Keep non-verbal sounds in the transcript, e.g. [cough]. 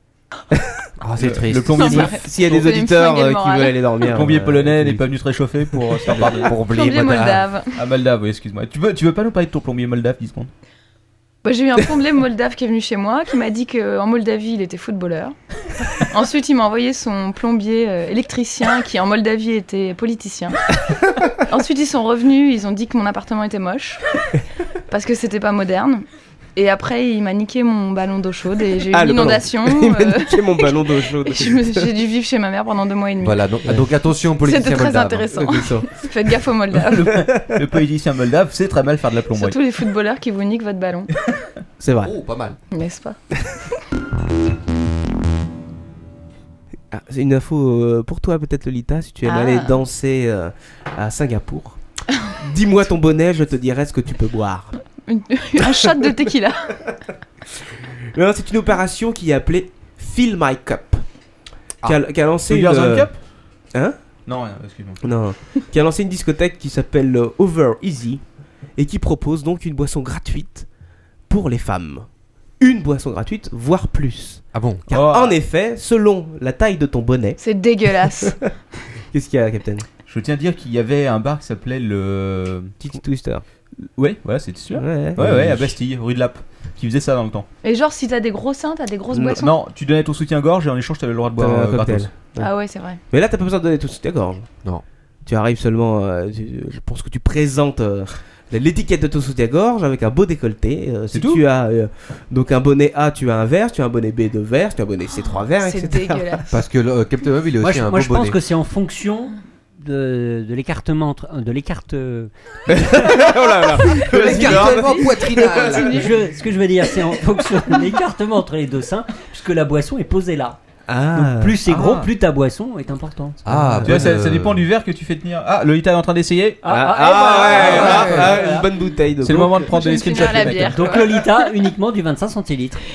[laughs] Ah, c'est Le- triste. le Non, plombier- mais arrête. S'il y a des Vous allez me auditeurs flinguer le euh, qui moral. veulent aller dormir. Le plombier euh, polonais n'est pas venu se réchauffer pour euh, se faire pardonner. Pour oublier, Plombier madame. moldave. Ah, Moldave, oui, excuse-moi. Tu veux, tu veux pas nous parler de ton plombier Moldave 10 secondes Bah, j'ai eu un problème moldave qui est venu chez moi, qui m'a dit qu'en Moldavie, il était [laughs] footballeur. Ensuite, il m'a envoyé son plombier euh, électricien, qui en Moldavie était [laughs] politicien. Ensuite, ils sont revenus, ils ont dit que mon appartement était moche, parce que c'était pas moderne. Et après, il m'a niqué mon ballon d'eau chaude et j'ai eu Ah, une le ballon. inondation. [laughs] [laughs] Il m'a euh, niqué mon ballon d'eau chaude. et [laughs] je me- j'ai dû vivre chez ma mère pendant deux mois et demi. Voilà, donc, donc attention, politicien C'était très hein. moldave. intéressant. [laughs] Exactement. Faites gaffe aux Ah, Moldaves. Ah, Le, le politicien Moldave sait très mal faire de la plomberie. Surtout les footballeurs qui vous niquent votre ballon, C'est vrai. Oh, pas mal. n'est-ce pas Ah, c'est une info euh, pour toi peut-être Lolita, si tu aimes Ah. aller danser euh, à Singapour. [laughs] Dis-moi ton bonnet, je te dirai ce que tu peux boire. Une- [laughs] Un shot de tequila. Non, C'est une opération qui est appelée Fill My Cup. Qui a, qui a lancé une, Soldiers and Ah. Cup Hein Non, rien, excuse-moi. Non. qui a lancé une discothèque qui s'appelle euh, Over Easy et qui propose donc une boisson gratuite pour les femmes. Une boisson gratuite, voire plus. Ah bon Car Oh. en effet, selon la taille de ton bonnet, [laughs] C'est dégueulasse. [laughs] qu'est-ce qu'il y a, Captain Je tiens à dire qu'il y avait un bar qui s'appelait le. Titi Twister. Ouais, voilà, c'est sûr. Ouais. Ouais, ouais, à Bastille, rue de Lappe, qui faisait ça dans le temps. Et genre, si t'as des gros seins, t'as des grosses boissons Non, tu donnais ton soutien-gorge et en échange, t'avais le droit de boire T'avais un euh, cocktail. gratos. Ah ouais, c'est vrai. Mais là, t'as pas besoin de donner tout de suite ta gorge. Non. Tu arrives seulement euh, tu- euh, pour ce que tu présentes. euh, L'étiquette de ton soutien-gorge avec un beau décolleté. euh, si tout tu as euh, donc un bonnet A, tu as un vert, si tu as un bonnet B, deux verts, si tu as un bonnet C, trois verts, C'est etc. dégueulasse. Parce que le euh, Captain Homme, il est Moi, aussi je, un moi, beau je pense bonnet. que c'est en fonction de, de l'écartement entre de [laughs] l'écarte. [laughs] euh, oh là là. L'écartement poitrinal. je- ce que je veux dire, c'est en fonction de l'écartement entre les deux seins, puisque la boisson est posée là. Ah. Donc plus c'est gros, Ah. plus ta boisson est importante. Ah, Tu vois, ça, bonne, ça dépend euh, du verre que tu fais tenir. Ah, Lolita est en train d'essayer. Ah, eh ouais, ben, ah, ouais, ah, voilà. une bonne bouteille de C'est le bon. moment de prendre Je des me suis mis screenshots. à la les mecs. bière. Donc Lolita uniquement du 25 centilitres.